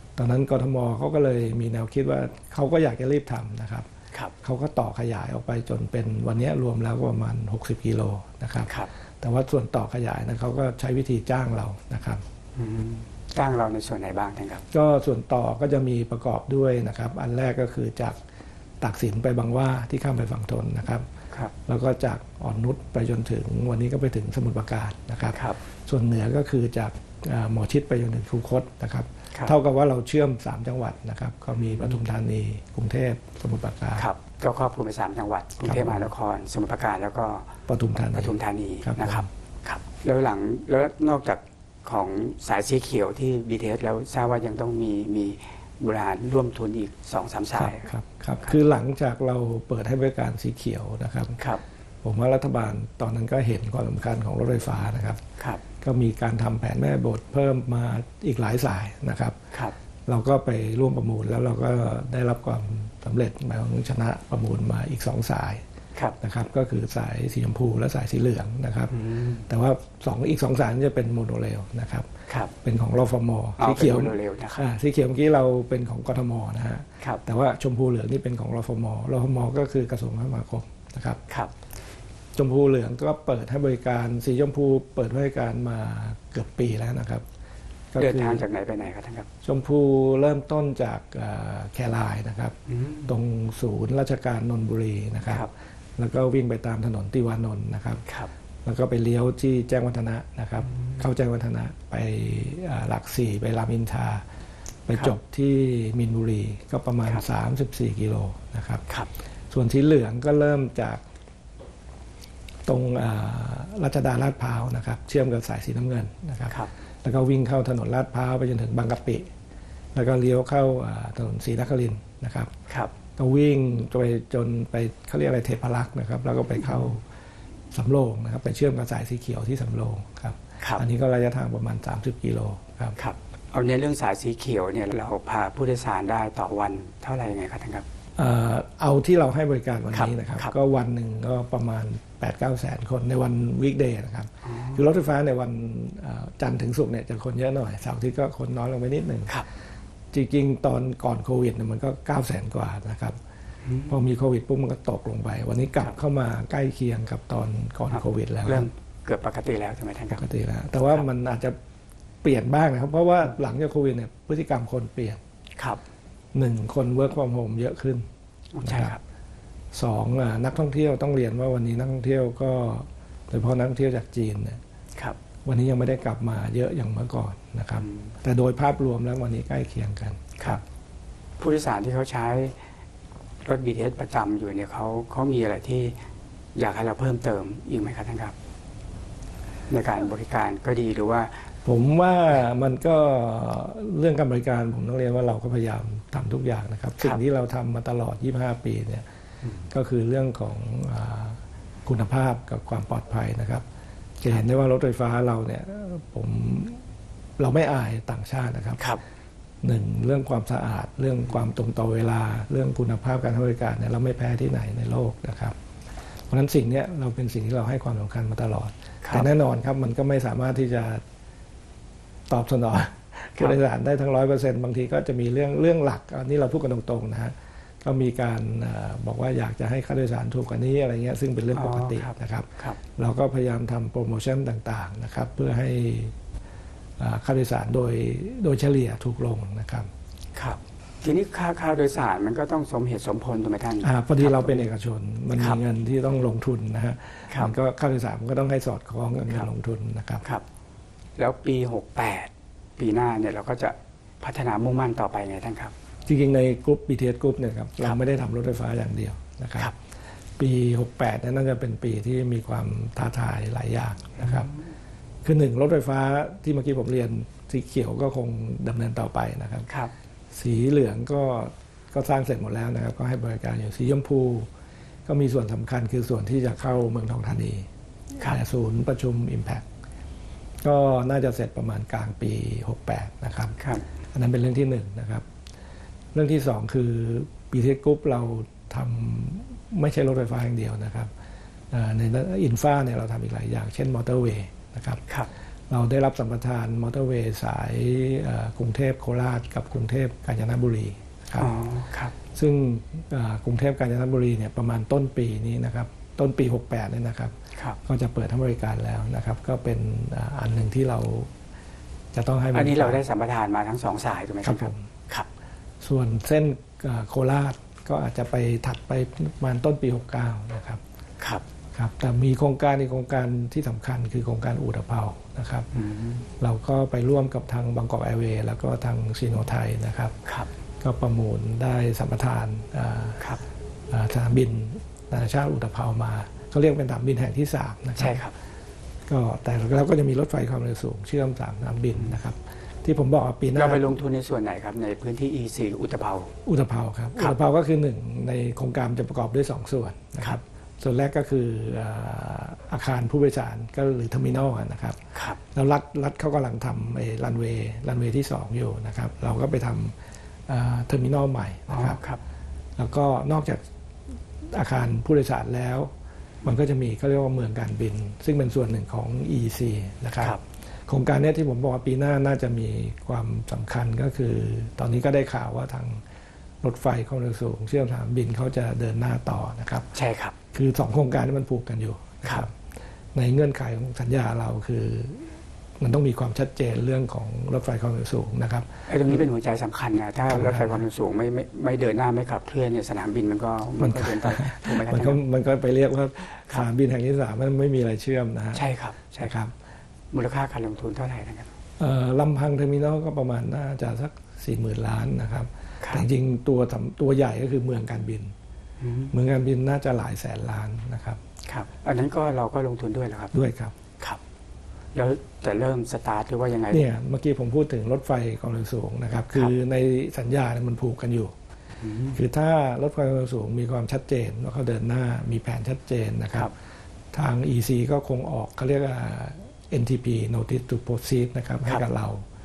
ตอนนั้นกทมเขาก็เลยมีแนวคิดว่าเขาก็อยากจะรีบทำนะครับครับ เขาก็ต่อขยายออกไปจนเป็นวันนี้รวมแล้วก็ประมาณ 60 กิโลนะครับครับแต่ว่าส่วนต่อขยายนะเขาก็ใช้วิธีจ้างเรานะครับอืมจ้างเราในส่วนไหนบ้างท่านครับ ก็ส่วนต่อก็จะมีประกอบด้วยนะครับ อันแรกก็คือจากตากสินไปบางหว่าที่ข้ามไปฝั่งทนนะครับครับ แล้วก็จากอ่อนนุชไปจนถึงวันนี้ก็ไปถึงสมุทรปราการนะครับครับส่วนเหนือก็คือจากอ่าหมอชิดไปจนถึงคูคตนะครับครับ เท่ากับว่าเราเชื่อม 3 จังหวัดนะครับก็มีปทุมธานี กรุงเทพสมุทรปราการครับก็ครอบคลุมไปสามจังหวัดกรุงเทพมหานคร สมุทรปราการแล้วก็ปทุมธานีปทุมธานีครับนะครับผมครับแล้วหลังแล้วนอกจากของสายสีเขียวที่ BTS แล้วทราบว่ายังต้องมีมีบริหารร่วมทุนอีกสองสามสายครับครับคือหลังจากเราเปิดให้บริการสีเขียวนะครับครับ ผมว่ารัฐบาลตอนนั้นก็เห็นความสำคัญของรถไฟฟ้านะครับครับ ก็มีการทำแผนแม่บทเพิ่มมาอีกหลายสายนะครับครับ เราก็ไปร่วมประมูลแล้วเราก็ได้รับความสำเร็จหมายถึงชนะประมูลมาอีกสองสายครับนะครับ ก็คือสายสีชมพูและสายสีเหลืองนะครับ แต่ว่าสองอีกสองสายนี่จะเป็นโมโนเรลนะครับ ครับเป็นของรฟมอ๋อสีเขียวเป็นโมโนเรลนะครับ อ่าสีเขียวเมื่อกี้เราเป็นของกทมนะฮะครับ แต่ว่าชมพูเหลืองนี่เป็นของรฟมรฟมก็คือกระทรวงคมนาคมนะครับ ครับ ชมพูเหลืองก็เปิดให้บริการสีชมพูเปิดให้บริการมาเกือบปีแล้วนะครับก็เดินคือทางจากไหนไปไหนครับท่านครับ ชมพูเริ่มต้นจากเอ่อแครายนะครับ ตรงศูนย์ราชการนนทบุรีนะครับครับ แล้วก็วิ่งไปตามถนนติวานนท์นะครับครับแล้วก็ไปเลี้ยวที่แจ้งวัฒนะนะครับ เข้าแจ้งวัฒนะไปอ่าหลักสี่ไปรามอินทราไปครับจบที่มินบุรีก็ประมาณครับ34 กิโลนะครับครับ ส่วนสีเหลืองก็เริ่มจาก ตรงอ่ารัชดาลาดพร้าวนะครับเชื่อมกับสายสีน้ำเงินนะครับครับแล้วก็วิ่งเข้าถนนลาดพร้าวไปจนถึงบางกะปิ แล้วก็เลี้ยวเข้าอ่าถนนศรีนครินทร์นะครับครับก็วิ่งไปจนไปเขาเรียกอะไรเทพารักษ์นะครับ แล้วก็ไปเข้าสำโรงนะครับไปเชื่อมกับสายสีเขียวที่สำโรงครับครับอันนี้ก็ระยะทางประมาณ 30 กิโลครับครับเอาในเรื่องสายสีเขียวเนี่ยเราพาผู้โดยสารได้ต่อวันเท่าไหร่ยังไงครับท่านครับเอ่อเอาที่เราให้บริการวันนี้ครับนะครับครับ ก็วันหนึ่งก็ประมาณ 8 9 0 0 0 0คนในวันวีคเดย์นะครับ คือรถไฟฟ้าในวันเอ่อจันทร์ถึงศุกร์เนี่ยจะคนเยอะหน่อยเสาร์อาที่ก็คนน้อยลงไปนิดหนึ่งครับจริงๆ ตอนก่อนโควิดเนี่ยมันก็9 0 0 0 0 0กว่านะครับ พอมีโควิดปุ๊บมันก็ตกลงไป วันนี้กลับเข้ามาใกล้เคียงกับตอนก่อนโควิดแล้วเริ่มเกือบปกติแล้วใช่ไหมท่านคปรับกติแล้ว แต่ว่ามันอาจจะเปลี่ยนบ้างนะครับ เพราะว่าหลังจากโควิดเนี่ยพฤติกรรมคนเปลี่ยนครับหนึ่งคนเวิร์กฟอร์มโฮมเยอะขึ้นใช่ครับ สองอะนักท่องเที่ยวต้องเรียนว่าวันนี้นักท่องเที่ยวก็โดยเฉพาะนักท่องเที่ยวจากจีนเนี่ยครับวันนี้ยังไม่ได้กลับมาเยอะอย่างเมื่อก่อนนะครับ แต่โดยภาพรวมแล้ววันนี้ใกล้เคียงกันครับผู้โดยสารที่เขาใช้รถ BTS ประจำอยู่เนี่ยเขาเขามีอะไรที่อยากให้เราเพิ่มเติมอีกไหมครับท่านครับ ในการบริการก็ดีหรือว่า ผมว่ามันก็เรื่องการบริการผมต้องเรียนว่าเราก็พยายามทำทุกอย่างนะครับ สิ่งที่เราทำมาตลอด 25 ปีเนี่ย ก็คือเรื่องของอาคุณภาพกับความปลอดภัยนะครับ จะเห็นได้ว่ารถไฟฟ้าเราเนี่ยผมเราไม่อายต่างชาตินะครับครับหนึ่งเรื่องความสะอาด เรื่องความตรงต่อเวลา เรื่องคุณภาพการให้บริการเนี่ยเราไม่แพ้ที่ไหนในโลกนะครับ เพราะฉะนั้นสิ่งเนี้ยเราเป็นสิ่งที่เราให้ความสำคัญมาตลอดครับแต่แน่นอนครับมันก็ไม่สามารถที่จะตอบสนองครับผู้โดยสารได้ทั้งร้อยเปอร์เซ็นต์บางทีก็จะมีเรื่องเรื่องหลักอันนี้เราพูดกันตรงๆนะฮะ ก็มีการเออบอกว่าอยากจะให้ค่าโดยสารถูกกว่านี้อะไรเงี้ยซึ่งเป็นเรื่องปกติอ๋อครับนะครับครับ เราก็พยายามทำโปรโมชั่นต่างๆนะครับเพื่อให้อ่าค่าโดยสารโดยโดยเฉลี่ยถูกลงนะครับครับทีนี้ค่าค่าโดยสารมันก็ต้องสมเหตุสมผลถูกไหมท่านอาพอดีเราเป็นเอกชนมันครัมีบเงินที่ต้องลงทุนนะฮะครับมันก็ค่าโดยสารมันก็ต้องให้สอดคล้องกับเงิครันบลงทุนนะครับครับ แล้วปี 68 ปีหน้าเนี่ยเราก็จะพัฒนามุ่งมั่นต่อไปไงท่านครับ จริงๆในกรุ๊ป BTS กรุ๊ปเนี่ยครับเราไม่ได้ทำรถไฟฟ้าอย่างเดียวนะครับครับปี 68เนี่ยน่าจะเป็นปีที่มีความท้าทายหลายอย่างนะครับคือหนึ่งรถไฟฟ้าที่เมื่อกี้ผมเรียนสีเขียวก็คงดำเนินต่อไปนะครับ ครับ สีเหลืองก็ก็สร้างเสร็จหมดแล้วนะครับ ก็ให้บริการอยู่สีชมพู ก็มีส่วนสำคัญคือส่วนที่จะเข้าเมืองทองธานีครับแต่ศูนย์ประชุม Impact ก็น่าจะเสร็จประมาณกลางปี 68 นะครับ ครับ อันนั้นเป็นเรื่องที่หนึ่งนะครับเรื่องที่สองคือปีเทสกรุ๊ปเราทำไม่ใช่รถไฟฟ้าอย่างเดียวนะครับเอ่อในอินฟาเนี่ยเราทำอีกหลายอย่าง เช่นมอเตอร์เวย์นะครับครับเราได้รับสัมปทานมอเตอร์เวย์สายเอ่อกรุงเทพโคราช กับกรุงเทพกาญจนบุรีนะครับอ๋อครับซึ่งเอ่อกรุงเทพกาญจนบุรีเนี่ยประมาณต้นปีนี้นะครับต้นปี 68เนี่ยนะครับครับก็จะเปิดให้บริการแล้วนะครับก็เป็นอ่าอันหนึ่งที่เราจะต้องให้บริอักานรนี้เราได้สัมปทานมาทั้งสองสายถูกไหมครับคผรับมครับ ส่วนเส้นเอ่อโคราชก็อาจจะไปถัดไปประมาณต้นปี 69 นะครับครับครับแต่มีโครงการอีกโครงการที่สำคัญคือโครงการอู่ตะเภานะครับอืมเราก็ไปร่วมกับทางบางกอกแอร์เวย์แล้วก็ทางซีโนไทยนะครับครับก็ประมูลได้สัมปทานอ่าครับอ่าสนามบินนานาชาติอุตภาวมาเขาเรียกเป็นสนามบินแห่งที่ 3 นะครัใช่ครับ ก็แต่เราก็จะมีรถไฟความเร็วสูงเชื่อมสามสนามบินนะครับ ที่ผมบอกว่าปีหน้าเราไปลงทุนในส่วนไหนครับ ในพื้นที่ EC หรืออุตภเปาอุตภาวครับครัอุบตภาวก็คือหนึ่งในโครงการจะประกอบด้วย 2 ส่วนนะครับ ส่วนแรกก็คืออ่าอาคารผู้โดยสารก็หรือเทอร์มินอลนะครับครับแล้วรัฐรัฐเขากำลังทำไอ้รันเวย์รันเวย์ที่ 2 อยู่นะครับ เราก็ไปทำอ่าเทอร์มินอลใหม่อ๋อนะครับครับแล้วก็นอกจากอาคารผู้โดยสารแล้ว มันก็จะมีเขาเรียกว่าเมืองการบิน ซึ่งเป็นส่วนหนึ่งของ EEC นะครับครับ โครงการเนี้ยที่ผมบอกว่าปีหน้าน่าจะมีความสำคัญก็คือ ตอนนี้ก็ได้ข่าวว่าทางรถไฟความเร็วสูงเชื่อมสนามบินเขาจะเดินหน้าต่อนะครับ ใช่ครับ คือสองโครงการนี้มันผูกกันอยู่นะครับ ในเงื่อนไขของสัญญาเราคือ มันต้องมีความชัดเจนเรื่องของรถไฟความเร็วสูงนะครับไอ้ตรงนี้เป็นหัวใจสำคัญนะถ้ารถไฟความเร็วสูงไม่ไม่ไม่เดินหน้าไม่ขับเคลื่อนเนี่ยสนามบินมันก็มันก็เดินไปถูกไหมครับมันก็มันก็ไปเรียกว่าสนามบินแห่งที่สามมันไม่มีอะไรเชื่อมนะฮะใช่ครับใช่นะคครับรับ มูลค่าการลงทุนเท่าไหร่นะครับเอ่อลำพังเทอร์มินอลก็ประมาณน่าจะสักสี่หมื่นล้านนะครับครับแต่จริงๆตัวสำตัวใหญ่ก็คือเมืองการบินอืมเมืองการบินน่าจะหลายแสนล้านนะครับครับอันนั้นก็เราก็ลงทุนด้วยเหรอครับด้วยครับครับแล้วแต่เริ่มสตาร์ทหรือว่ายังไงเนี่ยเมื่อกี้ผมพูดถึงรถไฟความเร็วสูงนะครับ คือในสัญญาเนี่ยมันผูกกันอยู่อืมคือถ้ารถไฟความเร็วสูงมีความชัดเจนว่าเขาเดินหน้ามีแผนชัดเจนนะครัครับบทาง EC ก็คงออกเขาเรียกว่า NTP Notice to Proceed นะครับให้กับเรา